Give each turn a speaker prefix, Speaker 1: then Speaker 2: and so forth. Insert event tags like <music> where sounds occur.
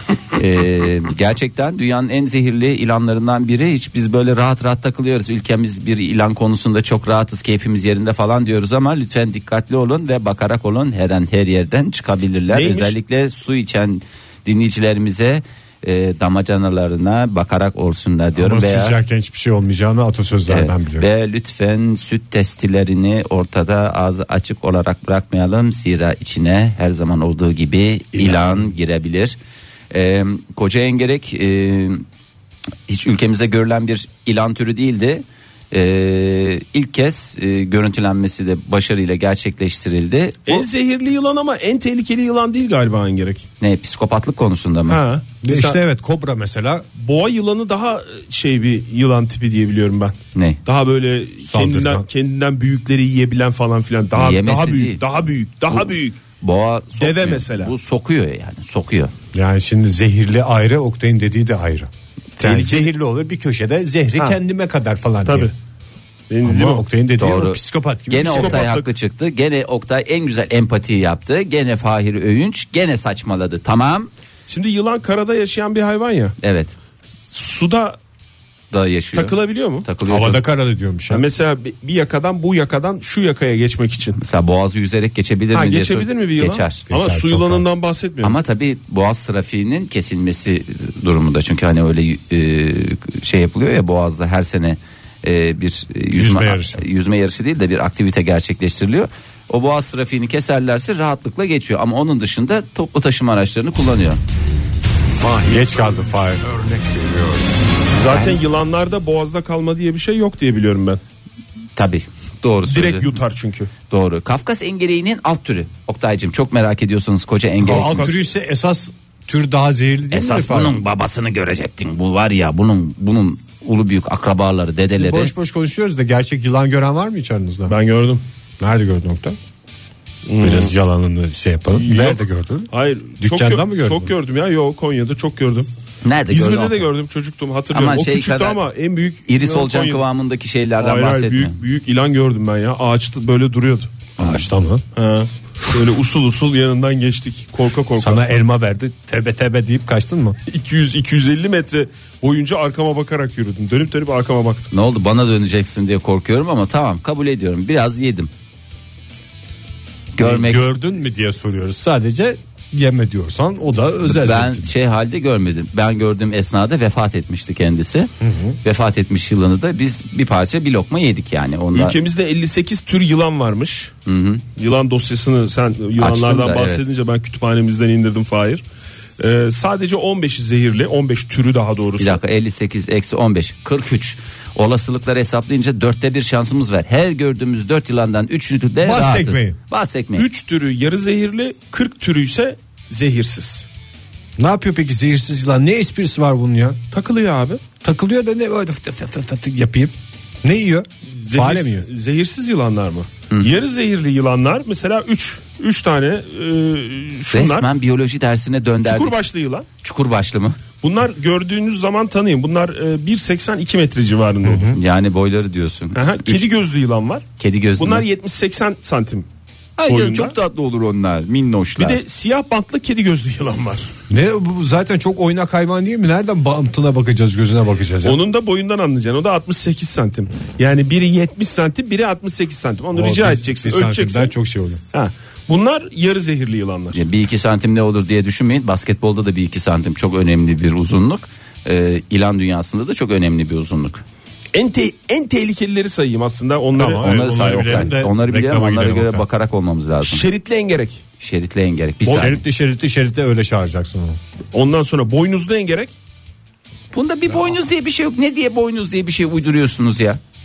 Speaker 1: Ee, gerçekten dünyanın en zehirli ilanlarından biri hiç biz böyle rahat rahat takılıyoruz ülkemiz bir ilan konusunda çok rahatız keyfimiz yerinde falan diyoruz ama lütfen dikkatli olun ve bakarak olun her an her yerden çıkabilirler
Speaker 2: Neymiş?
Speaker 1: özellikle su içen dinleyicilerimize e, damacanalarına bakarak olsunlar diyorum
Speaker 3: Ama
Speaker 1: veya
Speaker 3: sıcakken hiçbir şey olmayacağını atasözlerden
Speaker 1: Evet.
Speaker 3: biliyorum.
Speaker 1: Ve lütfen süt testilerini ortada ağzı açık olarak bırakmayalım. Zira içine her zaman olduğu gibi ilan, girebilir. Ee, koca engerek e, hiç ülkemizde görülen bir ilan türü değildi. Ee, ilk kez e, görüntülenmesi de başarıyla gerçekleştirildi. Bu,
Speaker 2: En zehirli yılan ama en tehlikeli yılan değil galiba engerek.
Speaker 1: ne psikopatlık konusunda mı?
Speaker 2: Ha.
Speaker 3: Ve
Speaker 2: Mesela
Speaker 3: İşte evet kobra mesela
Speaker 2: boğa yılanı daha şey bir yılan tipi diye biliyorum ben.
Speaker 1: Ne?
Speaker 2: Daha böyle kendinden
Speaker 3: Saldırgan.
Speaker 2: kendinden büyükleri yiyebilen falan filan. Daha
Speaker 1: Yemesi
Speaker 2: daha büyük,
Speaker 1: değil.
Speaker 2: daha büyük, daha büyük.
Speaker 1: Boğa sokmuyor.
Speaker 2: Deve mesela.
Speaker 1: Bu sokuyor yani sokuyor.
Speaker 3: yani şimdi zehirli ayrı Oktay'ın dediği de ayrı. Yani
Speaker 2: Tehlikeli.
Speaker 3: zehirli olur bir köşede zehri
Speaker 2: Ha.
Speaker 3: kendime kadar falan
Speaker 2: Tabii.
Speaker 3: diye.
Speaker 2: Benim dediğim
Speaker 3: Ama
Speaker 2: o.
Speaker 3: Oktay'ın dediği
Speaker 1: Doğru.
Speaker 3: o psikopat gibi.
Speaker 1: Gene
Speaker 3: psikopat.
Speaker 1: Oktay haklı çıktı. Gene Oktay en güzel empati yaptı. Gene Fahir Öğünç gene saçmaladı. Tamam.
Speaker 2: Şimdi yılan karada yaşayan bir hayvan ya.
Speaker 1: Evet.
Speaker 2: Suda
Speaker 1: Daha yaşıyor.
Speaker 2: takılabiliyor mu?
Speaker 1: Takılıyor.
Speaker 3: Havada karalı diyormuş.
Speaker 2: Ya
Speaker 3: Ya.
Speaker 2: mesela bi- bir yakadan bu yakadan şu yakaya geçmek için.
Speaker 1: Mesela boğazı yüzerek geçebilir
Speaker 2: Ha
Speaker 1: mi? diye
Speaker 2: geçebilir
Speaker 1: sor-
Speaker 2: mi bir yılan?
Speaker 1: Geçer.
Speaker 2: Ama
Speaker 3: Geçer,
Speaker 2: su
Speaker 3: çok
Speaker 2: yılanından bahsetmiyorum.
Speaker 1: Ama tabii boğaz trafiğinin kesilmesi durumunda. Çünkü hani öyle e, şey yapılıyor ya boğazda her sene e, bir e, yüzme,
Speaker 3: Yüzme yarışı.
Speaker 1: yüzme yarışı değil de bir aktivite gerçekleştiriliyor. O boğaz trafiğini keserlerse rahatlıkla geçiyor. Ama onun dışında toplu taşıma araçlarını kullanıyor.
Speaker 3: Geç kaldım Fahir.
Speaker 2: Zaten yılanlarda boğazda kalma diye bir şey yok diye biliyorum ben.
Speaker 1: Tabii. Doğru
Speaker 2: Direkt
Speaker 1: söylüyorsun.
Speaker 2: yutar çünkü.
Speaker 1: Doğru. Kafkas engereğinin alt türü. Oktay'cım çok merak ediyorsunuz koca engerek.
Speaker 3: Alt türü ise esas tür daha zehirli değil mi
Speaker 1: Esas
Speaker 3: Fahir?
Speaker 1: bunun babasını görecektin. Bu var ya bunun bunun ulu büyük akrabaları, dedeleri.
Speaker 3: Boş boş konuşuyoruz da gerçek yılan gören var mı hiç aranızda?
Speaker 2: Ben gördüm. Hmm.
Speaker 3: Nerede gördün nokta? Biraz yalanını şey yapalım. Nerede gördün?
Speaker 2: Hayır.
Speaker 3: Dükkanda
Speaker 2: çok, gö-
Speaker 3: mı gördün?
Speaker 2: Çok gördüm ya. Yok Konya'da çok gördüm.
Speaker 1: Nerede
Speaker 2: İzmir'de
Speaker 1: gördün?
Speaker 2: de gördüm çocuktum hatırlıyorum.
Speaker 1: E, Ama
Speaker 2: o
Speaker 1: şey
Speaker 2: küçüktü
Speaker 1: kadar-
Speaker 2: ama en büyük.
Speaker 1: İris
Speaker 2: yılan
Speaker 1: Olcan
Speaker 2: Konya'da.
Speaker 1: kıvamındaki şeylerden
Speaker 2: Hayır, hayır,
Speaker 1: bahsetme.
Speaker 2: büyük, büyük ilan gördüm ben ya. Ağaçta böyle duruyordu.
Speaker 3: Ağaçta mı?
Speaker 2: Ha, böyle usul usul yanından geçtik. Korka korka.
Speaker 3: Sana elma verdi. Tebe tebe deyip kaçtın mı?
Speaker 2: 200-250 metre boyunca arkama bakarak yürüdüm. Dönüp dönüp arkama baktım.
Speaker 1: Ne oldu bana döneceksin diye korkuyorum ama tamam kabul ediyorum. Biraz yedim. Görmek
Speaker 3: Gördün mü diye soruyoruz. Sadece yeme diyorsan o da özel.
Speaker 1: ben
Speaker 3: zevkin.
Speaker 1: şey halde görmedim. Ben gördüğüm esnada vefat etmişti kendisi. Vefat etmiş yılını da biz bir parça bir lokma yedik yani. Onlar...
Speaker 2: Ülkemizde 58 tür yılan varmış. Yılan dosyasını sen
Speaker 1: Açtım da,
Speaker 2: yılanlardan
Speaker 1: evet.
Speaker 2: bahsedince ben kütüphanemizden indirdim Fahir. Ee, sadece 15'i zehirli, 15 türü daha doğrusu.
Speaker 1: Bir dakika 58 eksi 15 43 olasılıkları hesaplayınca dörtte bir şansımız var. Her gördüğümüz dört yılandan üçünü de
Speaker 3: Bas
Speaker 1: rahatız.
Speaker 3: tekmeyi.
Speaker 1: Bas tekmeyi.
Speaker 2: 3 türü yarı zehirli, 40 türü ise zehirsiz.
Speaker 3: Ne yapıyor peki zehirsiz yılan? Ne esprisi var bunun ya?
Speaker 2: Takılıyor abi.
Speaker 3: Takılıyor da ne öyle fıt fıt fıt fıt yapayım. Ne yiyor?
Speaker 2: Zehir-
Speaker 3: Fare mi yiyor?
Speaker 2: Zehirsiz yılanlar mı? Yarı zehirli yılanlar mesela 3 3 tane e, şunlar.
Speaker 1: Resmen biyoloji dersine dönderdik.
Speaker 2: Çukur
Speaker 1: Çukur,
Speaker 2: başlı yılan.
Speaker 1: başlı mı?
Speaker 2: Bunlar gördüğünüz zaman tanıyın. Bunlar e, 1.80-2 metre civarında olur.
Speaker 1: Yani boyları diyorsun.
Speaker 2: Aha,
Speaker 1: Üç-
Speaker 2: kedi gözlü yılan var.
Speaker 1: kedi gözlü.
Speaker 2: Bunlar
Speaker 1: Bunlar
Speaker 2: 70-80 santim. boyunda.
Speaker 1: çok tatlı olur onlar.
Speaker 2: Bir
Speaker 1: Minnoşlar.
Speaker 2: de siyah bantlı kedi gözlü
Speaker 3: <laughs>
Speaker 2: yılan var.
Speaker 3: Ne bu zaten çok oynak hayvan değil mi? Nereden bantına bakacağız, gözüne bakacağız? ya?
Speaker 2: Onun da boyundan anlayacaksın. O da 68 santim. Yani biri 70 santim, biri 68 santim. Onu
Speaker 3: O
Speaker 2: rica
Speaker 3: bir- bir
Speaker 2: edeceksin,
Speaker 3: santimden
Speaker 2: ölçeceksin.
Speaker 3: çok şey oluyor.
Speaker 2: Ha. Bunlar yarı zehirli yılanlar.
Speaker 1: Ya bir iki santim ne olur diye düşünmeyin. Basketbolda da bir iki santim çok önemli bir uzunluk. e, ilan dünyasında da çok önemli bir uzunluk.
Speaker 2: En, te- en tehlikelileri sayayım aslında onları.
Speaker 3: Tamam. Evet,
Speaker 1: Onları
Speaker 3: onları
Speaker 1: say
Speaker 3: bilelim
Speaker 1: Oktay.
Speaker 3: de
Speaker 1: Onları biliyorum
Speaker 3: reklama
Speaker 1: onlara
Speaker 3: gidelim
Speaker 1: göre
Speaker 3: Oktay.
Speaker 1: bakarak olmamız lazım.
Speaker 2: Şeritli engerek.
Speaker 1: Şeritli engerek. Bir
Speaker 3: O
Speaker 1: saniye.
Speaker 3: şeritli şeritli şeritli öyle çağıracaksın onu.
Speaker 2: Ondan sonra boynuzlu engerek.
Speaker 1: Bunda bir boynuz diye bir şey yok. Ne diye boynuz diye bir şey uyduruyorsunuz ya?